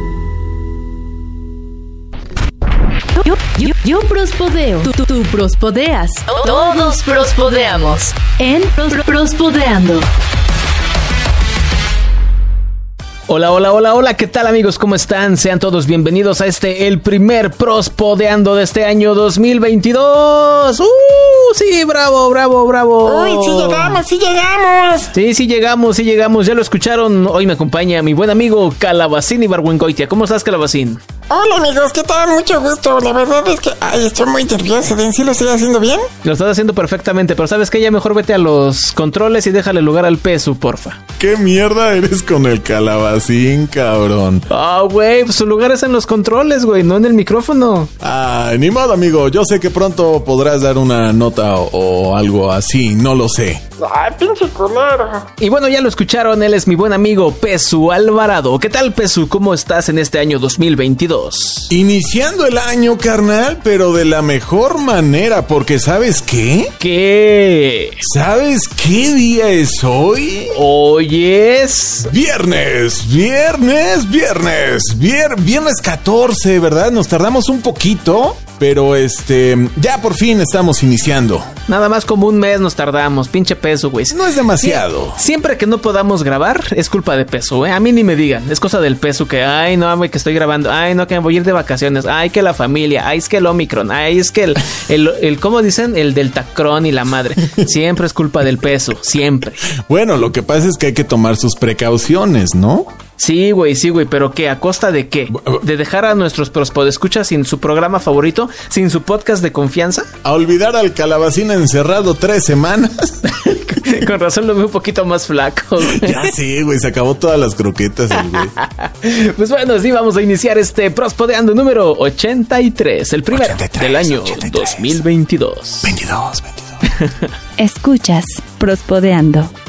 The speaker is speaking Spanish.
Yo, yo, yo prospodeo, tú, tú, tú prospodeas, todos prospodeamos en Pros- Prospodeando. Hola, hola, hola, hola, ¿qué tal amigos? ¿Cómo están? Sean todos bienvenidos a este, el primer prospodeando de este año 2022. ¡Uh! Sí, bravo, bravo, bravo. Uy, sí llegamos, sí llegamos. Sí, sí llegamos, sí llegamos, ya lo escucharon. Hoy me acompaña mi buen amigo Calabacín Ibargüengoitia. ¿Cómo estás, Calabacín? Hola amigos, ¿qué tal? Mucho gusto. La verdad es que ay, estoy muy nervioso. ¿En sí lo estoy haciendo bien? Lo estás haciendo perfectamente, pero ¿sabes qué? Ya mejor vete a los controles y déjale lugar al peso, porfa. ¿Qué mierda eres con el calabacín, cabrón? Ah, güey, pues su lugar es en los controles, güey, no en el micrófono. Ah, ni modo, amigo. Yo sé que pronto podrás dar una nota o, o algo así, no lo sé. Ay, pinche color. Y bueno, ya lo escucharon, él es mi buen amigo Pesu Alvarado. ¿Qué tal, Pesu? ¿Cómo estás en este año 2022? Iniciando el año, carnal, pero de la mejor manera, porque ¿sabes qué? ¿Qué? ¿Sabes qué día es hoy? ¿Oyes? Viernes, viernes, viernes, vier- viernes 14, ¿verdad? Nos tardamos un poquito, pero este, ya por fin estamos iniciando. Nada más como un mes nos tardamos, pinche Pesu, güey. No es demasiado. Siempre que no podamos grabar, es culpa de peso, ¿eh? A mí ni me digan, es cosa del peso que, ay, no, güey, que estoy grabando, ay, no, que me voy a ir de vacaciones, ay, que la familia, ay, es que el Omicron, ay, es que el, el, el ¿cómo dicen? El deltacrón y la madre. Siempre es culpa del peso, siempre. Bueno, lo que pasa es que hay que tomar sus precauciones, ¿no? Sí, güey, sí, güey, pero ¿qué? ¿A costa de qué? ¿De dejar a nuestros prospodescuchas sin su programa favorito? ¿Sin su podcast de confianza? A olvidar al calabacín encerrado tres semanas. Con razón lo veo un poquito más flaco. güey. ya sí, güey, se acabó todas las croquetas el güey. Pues bueno, sí, vamos a iniciar este Prospodeando número 83, el primero 83, del año 83. 2022. 22, 22. Escuchas Prospodeando.